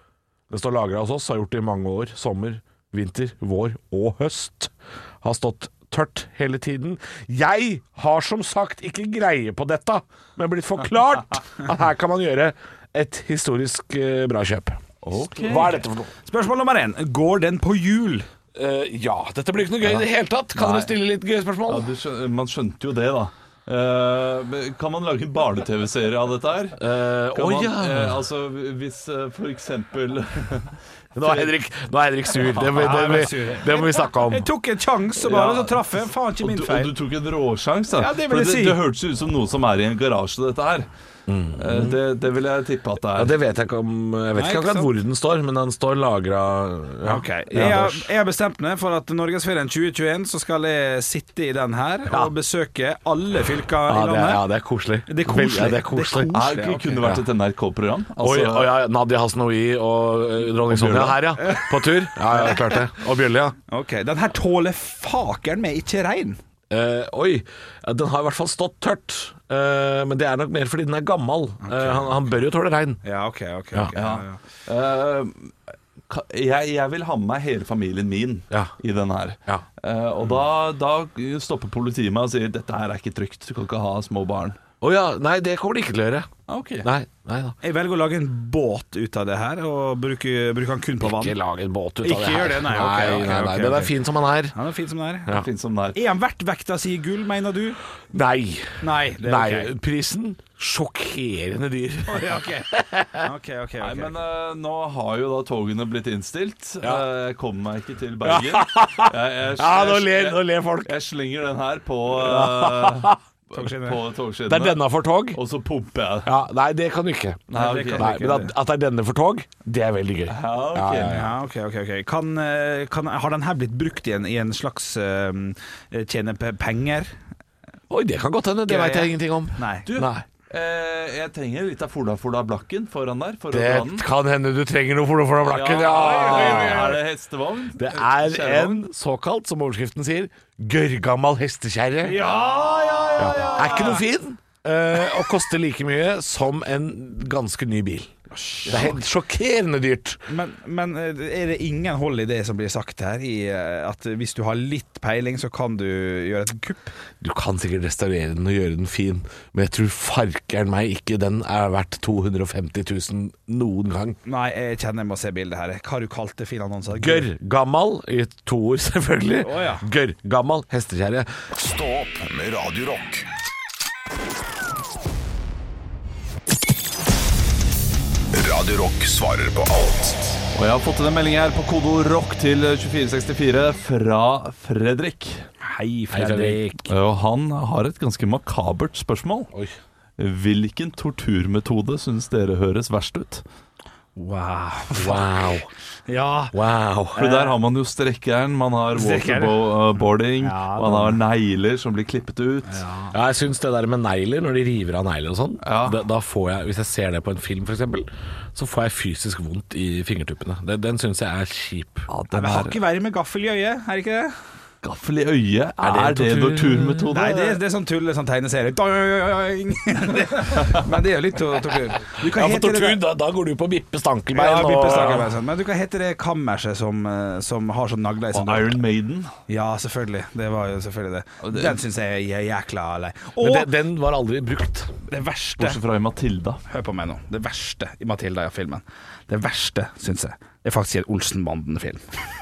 Den står lagra hos oss, har gjort det i mange år. Sommer, vinter, vår og høst. Har stått tørt hele tiden. Jeg har som sagt ikke greie på dette, men blitt forklart at her kan man gjøre et historisk eh, bra kjøp. Hva er dette for noe? Spørsmål nummer én. Går den på hjul? Eh, ja, dette blir ikke noe gøy i det hele tatt. Kan Nei. dere stille litt gøye spørsmål? Ja, du skjøn- man skjønte jo det, da. Eh, men kan man lage en barne-TV-serie av dette her? Eh, Kan å man, ja. eh, altså, hvis eh, for eksempel Nå er Henrik, nå er Henrik sur. Det, må- det, må- det må vi snakke om. Jeg tok en sjanse og bare, så traff jeg. Faen, ikke Og du, min og feil. du tok en råsjanse. da. Ja, det vil For jeg det, si. det hørtes ut som noe som er i en garasje, dette her. Eh, Det, det vil jeg tippe at det Mm. Ja, er. det vet jeg ikke om Jeg vet Nei, ikke ikke akkurat sant? hvor den står, men den står lagra ja. Ok, Ja. jeg, har- jeg har bestemt meg for at Norgesferien 2021 så skal jeg sitte i den her og besøke alle fylker Ja, i det er, ja, landet. det er koselig. Det er koselig. Ja, det er koselig. Det er Er koselig, ikke ok. kunne vært et NRK-program. Oi, Altså, oi, ja, Nadia Hasnoi og eh, dronning Sonja her, ja. På tur. Ja, ja, klart det. Og Bjølle, ja. Ok, Den her tåler fakeren med ikke regn. Eh, oi, ja, den har i hvert fall stått tørt. Eh, men det er nok mer fordi den er gammel. Eh, han, han bør jo tåle regn. Ja, ok, ok. Ja. ok. ja. ja. Eh, ka- jeg, jeg vil ha med meg hele familien min Ja. i den her. Ja. Eh, og da, da stopper politiet meg og sier dette her er ikke trygt, du kan ikke ha små barn. Å ja, nei, det kommer de ikke til å gjøre. Ah, Ok. Nei, nei da. Jeg velger å lage en båt ut av det her, og bruke, bruke den kun på vann. Ikke lag en båt ut av Ikke det her. gjør det, nei, ok, nei, nei, ok, nei. ok, Den ok. er fin som han er. Han er fin som den er. Ja. Det finnes sånn der. Er han verdt vekta si i gull, mener du? Nei. Nei. Det er nei ok. Prisen sjokkerende dyr. Ja, ok. Ok, ok, ok. Nei, men eh, nå har jo da togene blitt innstilt. Eh, jeg kommer meg ikke til Bergen. Jeg, jeg, Ja, nå jeg- ler, nå ler folk. Jeg slenger den her på, eh, på togskinnene. Det er denne for tog. Og så pumper jeg. Ja, nei, det kan du ikke. Nei, Nei, ok. men at, at det er denne for tog, det er veldig gøy. Ja, ok. Ja, ja, Ja, ok, ok, ok kan, eh, kan, Har den her blitt brukt i en, i en slags eh, tjene pe- penger? Oi, det kan godt hende. Det Ja, veit ja. jeg ingenting om. Nei. Du, Nei. eh, jeg trenger litt av Fola Fola Blakken foran der. For å Det dra den. kan hende du trenger noe for noe for blakken, ja. Er det hestevogn? Det er en Kjærevogn? såkalt, som overskriften sier, gørrgammal hestekjerre. Ja, ja, ja! ja, ja. Er ikke noe fin, eh, og koster like mye som en ganske ny bil. Det er helt sjokkerende dyrt. Men, men eh, er det ingen hold i det som blir sagt her? I eh, at hvis du har litt peiling, så kan du gjøre et kupp? Du kan sikkert restaurere den og gjøre den fin, men jeg tror farkeren meg ikke den er verdt 250 000 noen gang. Nei, jeg kjenner jeg må se bildet her. Hva har du kalte fin annonse? Gørrgammal, i to ord selvfølgelig. Å, ja. Gørrgammal hestekjerre. Stå opp med Radio Rock. Radio Rock svarer på alt. Og jeg har fått en melding her på kodo rock til 2464 fra Fredrik. Hei, Og han har et ganske makabert spørsmål. Hvilken torturmetode syns dere høres verst ut? Wow. Wow. Ja. Wow. Eh, For der har man jo strekkeren, man har Strekkeren. waterboarding, Ja, man har negler som blir klippet ut. Ja, jeg syns det der med negler, når de river av negler og sånn, Ja. da, da får jeg, hvis jeg ser det på en film f.eks., så får jeg fysisk vondt i fingertuppene. Den, den syns jeg er kjip. Ja, Men den har er ikke verre med gaffel i øyet, er det ikke det? gaffel i øyet. Er det det, en tortur- torturmetode? Nei, det, er- det er sånn tull, sånn tegneserie. Doing! Men det er jo litt to- tortur. Du Ja, kan for hete det tortur, da, da går du på Bippe Stankelbein. Ja, og- Bippe snakker bare sånn. Men du kan hete det kammerset som, eh, som har sånn nagler i Og sin dør. Iron Maiden. Ja, selvfølgelig. Det var jo selvfølgelig det. det- Den syns jeg er jækla lei. Men Og den, den var aldri brukt. det verste Bortsett fra i Matilda. Hør på meg nå. Det verste i Matilda-filmen. Det verste, syns jeg, er faktisk en Olsenbanden-film.